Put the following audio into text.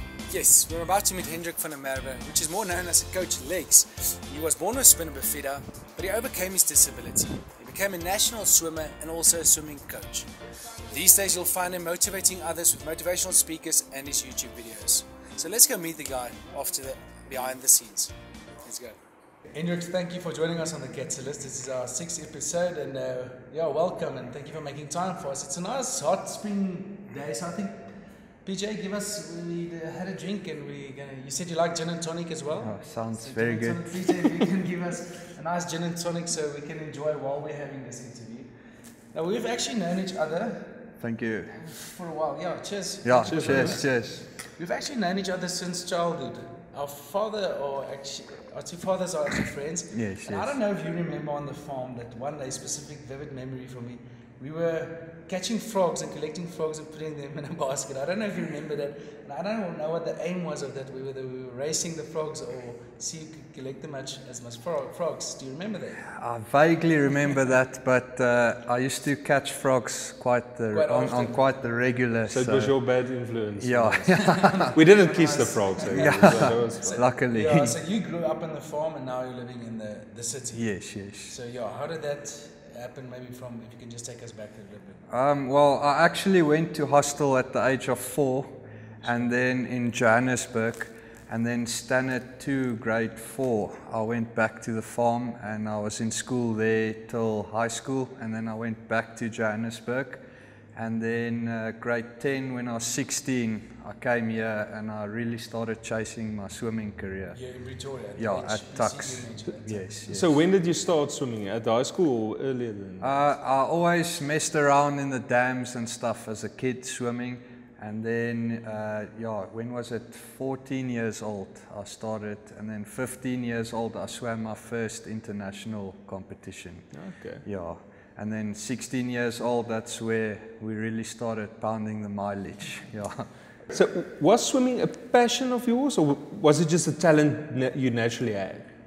Yes, we're about to meet Hendrik van der Merwe, which is more known as Coach Legs. He was born with spina bifida, but he overcame his disability. He became a national swimmer and also a swimming coach. These days you'll find him motivating others with motivational speakers and his YouTube videos. So let's go meet the guy after the behind the scenes. Let's go. Hendrik, thank you for joining us on the Get List. This is our sixth episode, and uh, yeah, welcome and thank you for making time for us. It's a nice hot spring day, so I think PJ, give us. We had a drink, and we gonna. You said you like gin and tonic as well. Oh, sounds so very good. Tonic, PJ, if you can give us a nice gin and tonic, so we can enjoy while we're having this interview. Now we've actually known each other. Thank you. For a while, yeah. Cheers. Yeah, cheers, cheers, cheers. We've actually known each other since childhood. Our father, or actually, our two fathers are actually friends. Yes, and. I don't know if you remember on the farm that one day, specific vivid memory for me we were catching frogs and collecting frogs and putting them in a basket. I don't know if you remember that. And I don't know what the aim was of that. We whether we were racing the frogs or see you could collect them much as much frogs. Do you remember that? I vaguely remember that, but uh, I used to catch frogs quite, the, quite on, on, quite the regular. So, so, it was your bad influence. Yeah. we didn't kiss the frogs. yeah. So, Luckily. Yeah. So you grew up on the farm and now you're living in the, the city. Yes. Yes. So yeah, how did that? Happen maybe from, if you can just take us back a little bit? Um, well, I actually went to hostel at the age of four and then in Johannesburg and then standard two, grade four, I went back to the farm and I was in school there till high school and then I went back to Johannesburg and then uh, grade 10 when I was 16 I came here and I really started chasing my swimming career. Yeah, in Pretoria. At yeah, at Tuks. Yes, yes, So when did you start swimming? At high school or earlier than? Uh, I always messed around in the dams and stuff as a kid swimming. And then, uh, yeah, when was it? 14 years old, I started. And then 15 years old, I swam my first international competition. Okay. Yeah. And then 16 years old, that's where we really started pounding the mileage. Yeah. So, was swimming a passion of yours, or was it just a talent you naturally had?